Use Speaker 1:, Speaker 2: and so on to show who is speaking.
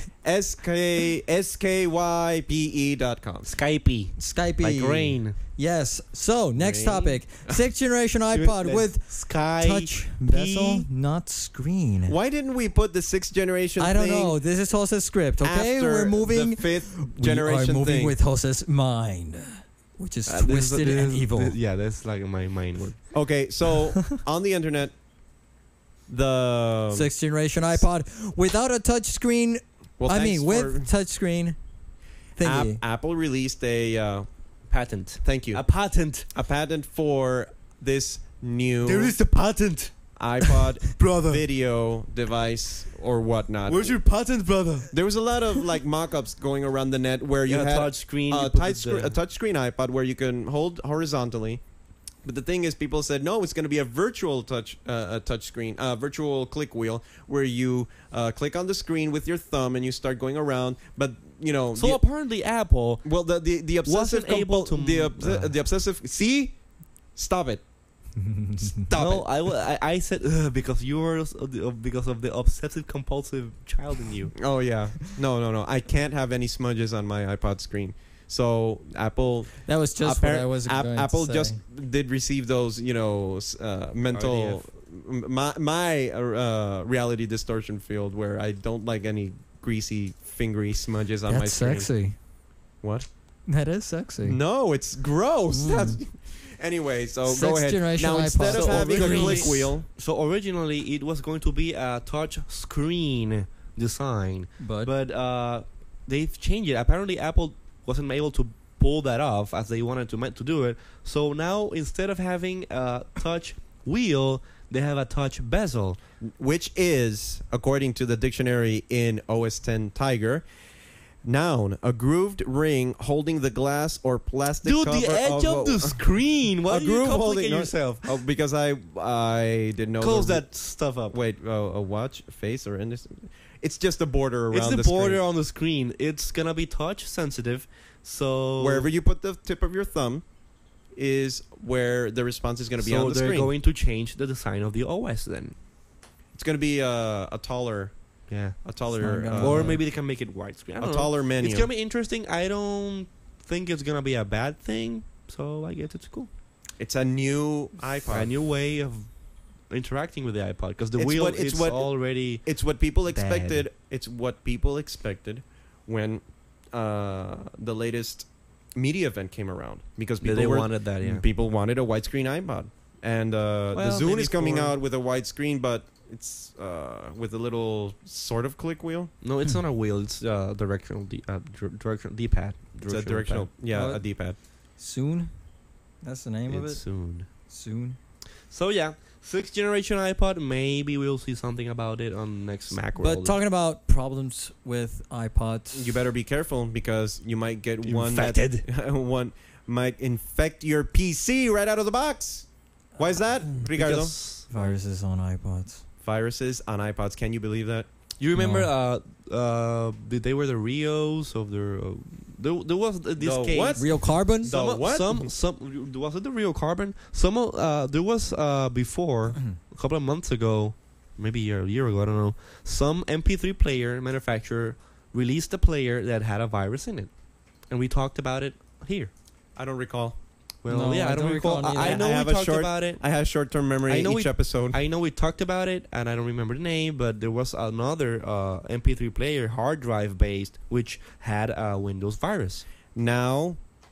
Speaker 1: sk skype E dot com.
Speaker 2: Skypey,
Speaker 3: Skype.
Speaker 2: like rain.
Speaker 3: Yes. So next
Speaker 1: Rain.
Speaker 3: topic: sixth generation iPod with
Speaker 2: Sky
Speaker 3: touch bezel, not screen.
Speaker 1: Why didn't we put the sixth generation?
Speaker 3: I don't
Speaker 1: thing
Speaker 3: know. This is Jose's script. Okay,
Speaker 1: after
Speaker 3: we're moving.
Speaker 1: the fifth
Speaker 3: we
Speaker 1: generation
Speaker 3: are moving
Speaker 1: thing.
Speaker 3: with Jose's mind, which is
Speaker 2: Uh, this-
Speaker 3: twisted
Speaker 2: this-
Speaker 3: and evil.
Speaker 2: this- yeah, that's like my mind word.
Speaker 1: okay, so on the internet, the
Speaker 3: sixth generation iPod without a touch screen.
Speaker 1: well,
Speaker 3: I
Speaker 1: thanks
Speaker 3: mean,
Speaker 1: for-
Speaker 3: with touch screen
Speaker 1: App-
Speaker 3: thingy.
Speaker 1: Apple released a uh,
Speaker 2: Patent.
Speaker 1: thank you
Speaker 2: A patent.
Speaker 1: a patent for this new
Speaker 2: a patent,
Speaker 1: iPod
Speaker 2: brother.
Speaker 1: video device or whatnot.
Speaker 2: your patent, brother?
Speaker 1: there was a lot of like mock-ups going around the net where you
Speaker 2: You
Speaker 1: had
Speaker 2: touch screen.
Speaker 1: a
Speaker 2: you put
Speaker 1: touch
Speaker 2: it there.
Speaker 1: screen, a touchscreen iPod where you can hold horizontally. But the thing is, people said no. It's going to be a virtual touch, uh, a touch screen, uh, virtual click wheel, where you uh, click on the screen with your thumb and you start going around. But you know,
Speaker 2: so
Speaker 1: the-
Speaker 2: apparently, Apple.
Speaker 1: well, the the, the obsessive
Speaker 2: Wasn't able
Speaker 1: compul-
Speaker 2: to
Speaker 1: the,
Speaker 2: move-
Speaker 1: obs-
Speaker 2: uh.
Speaker 1: the obsessive. See, stop it. Stop
Speaker 2: no,
Speaker 1: it.
Speaker 2: I wa- I, I said Ugh, because you're because of the obsessive compulsive child in you.
Speaker 1: Oh yeah, no, no, no. I can't have any smudges on my iPod screen. So Apple,
Speaker 3: that was just
Speaker 1: appar-
Speaker 3: what I was
Speaker 1: App-
Speaker 3: going to
Speaker 1: Apple
Speaker 3: say.
Speaker 1: just did receive those, you know, s- uh, mental m- my my uh, reality distortion field where I don't like any greasy fingery smudges on my
Speaker 3: That's
Speaker 1: screen.
Speaker 3: sexy.
Speaker 1: What?
Speaker 3: That is sexy.
Speaker 1: No, it's gross.
Speaker 3: Mm.
Speaker 1: That's anyway. So go
Speaker 3: Sixth
Speaker 1: ahead.
Speaker 3: generation
Speaker 1: Now instead
Speaker 3: iPod.
Speaker 1: of
Speaker 2: So
Speaker 1: having a
Speaker 2: originally-
Speaker 1: click wheel,
Speaker 2: So originally, it was going to be a touch screen design,
Speaker 3: But,
Speaker 2: but uh, they've changed it. Apparently, Apple wasn't able to pull that off as they wanted to meant to do it. So now, instead of having a touch wheel, they have a touch bezel.
Speaker 1: which is according to the dictionary in OS 10 Tiger, Noun: a grooved ring holding the glass or plastic.
Speaker 2: Dude, the
Speaker 1: cover
Speaker 2: edge
Speaker 1: of
Speaker 2: of the screen. Why
Speaker 1: a
Speaker 2: do
Speaker 1: groove
Speaker 2: you complicate
Speaker 1: holding-
Speaker 2: yourself?
Speaker 1: Oh, because I I didn't know.
Speaker 2: Close
Speaker 1: the-
Speaker 2: that stuff up.
Speaker 1: Wait, oh, a watch, face, or indis- It's just the border around.
Speaker 2: It's the,
Speaker 1: the screen.
Speaker 2: border on the screen. It's gonna be touch sensitive, so
Speaker 1: Wherever you put the tip of your thumb is where the response is going to be
Speaker 2: so
Speaker 1: on the
Speaker 2: they're
Speaker 1: screen.
Speaker 2: going to change the design of the OS then.
Speaker 1: it's going to be a, a taller,
Speaker 2: Yeah.
Speaker 1: a
Speaker 3: It's
Speaker 1: taller,
Speaker 3: not gonna
Speaker 1: uh,
Speaker 2: or maybe they can make it widescreen. I
Speaker 1: a
Speaker 2: don't know.
Speaker 1: taller menu.
Speaker 2: It's gonna be interesting. I don't think it's gonna be a bad thing. So I guess it's cool.
Speaker 1: It's a new
Speaker 2: A
Speaker 1: iPod.
Speaker 2: new way of interacting with the iPod because the
Speaker 1: It's
Speaker 2: wheel
Speaker 1: what- it's
Speaker 2: is
Speaker 1: what-
Speaker 2: already
Speaker 1: It's what people
Speaker 2: Bad.
Speaker 1: expected. It's what people expected when uh, the latest media event came around because people
Speaker 2: they
Speaker 1: were
Speaker 2: wanted that. Yeah.
Speaker 1: people wanted a widescreen iPod, and uh,
Speaker 2: Well,
Speaker 1: the Zune
Speaker 2: maybe
Speaker 1: is coming
Speaker 2: for-
Speaker 1: out with a widescreen, but it's uh, with a little sort of click wheel.
Speaker 2: No, it's not a wheel. It's uh, directional D, uh, dir- directional D-pad.
Speaker 1: It's a directional, yeah,
Speaker 3: Well,
Speaker 1: a D-pad.
Speaker 3: Soon? That's the name
Speaker 2: pad.
Speaker 3: of
Speaker 2: It's
Speaker 3: it?
Speaker 2: soon.
Speaker 3: Soon?
Speaker 2: So yeah, sixth generation iPod. Maybe we'll see something about it on next Mac
Speaker 3: But
Speaker 2: World.
Speaker 3: talking about problems with iPods.
Speaker 1: You better be careful because you might get one
Speaker 2: Infected.
Speaker 1: that one might infect your PC right out of the box. Why is that, Ricardo?
Speaker 2: Uh, Because-
Speaker 3: Viruses on iPods.
Speaker 1: Viruses on iPods. Can you believe that?
Speaker 2: you remember
Speaker 3: No.
Speaker 2: uh uh th- they were the Rios of the uh, there, there was uh, this
Speaker 1: The
Speaker 2: case
Speaker 1: what?
Speaker 3: Real carbon?
Speaker 2: Some,
Speaker 1: The what?
Speaker 2: some some was it the Rio Carbon? Some uh there was uh before a couple of months ago, maybe a year, a year ago, I don't know. Some MP3 player manufacturer released a player that had a virus in it, and we talked about it here.
Speaker 1: I don't recall.
Speaker 2: Well,
Speaker 3: No,
Speaker 2: yeah, I don't, recall. I, I
Speaker 3: neither.
Speaker 2: know
Speaker 1: I have
Speaker 2: we
Speaker 1: a
Speaker 2: talked
Speaker 1: short-
Speaker 2: about it.
Speaker 1: I have short-term memory
Speaker 2: I know
Speaker 1: each
Speaker 2: we-
Speaker 1: episode.
Speaker 2: I know we talked about it, and I don't remember the name, but there was another uh, MP3 player, hard drive based, which had a Windows virus.
Speaker 1: now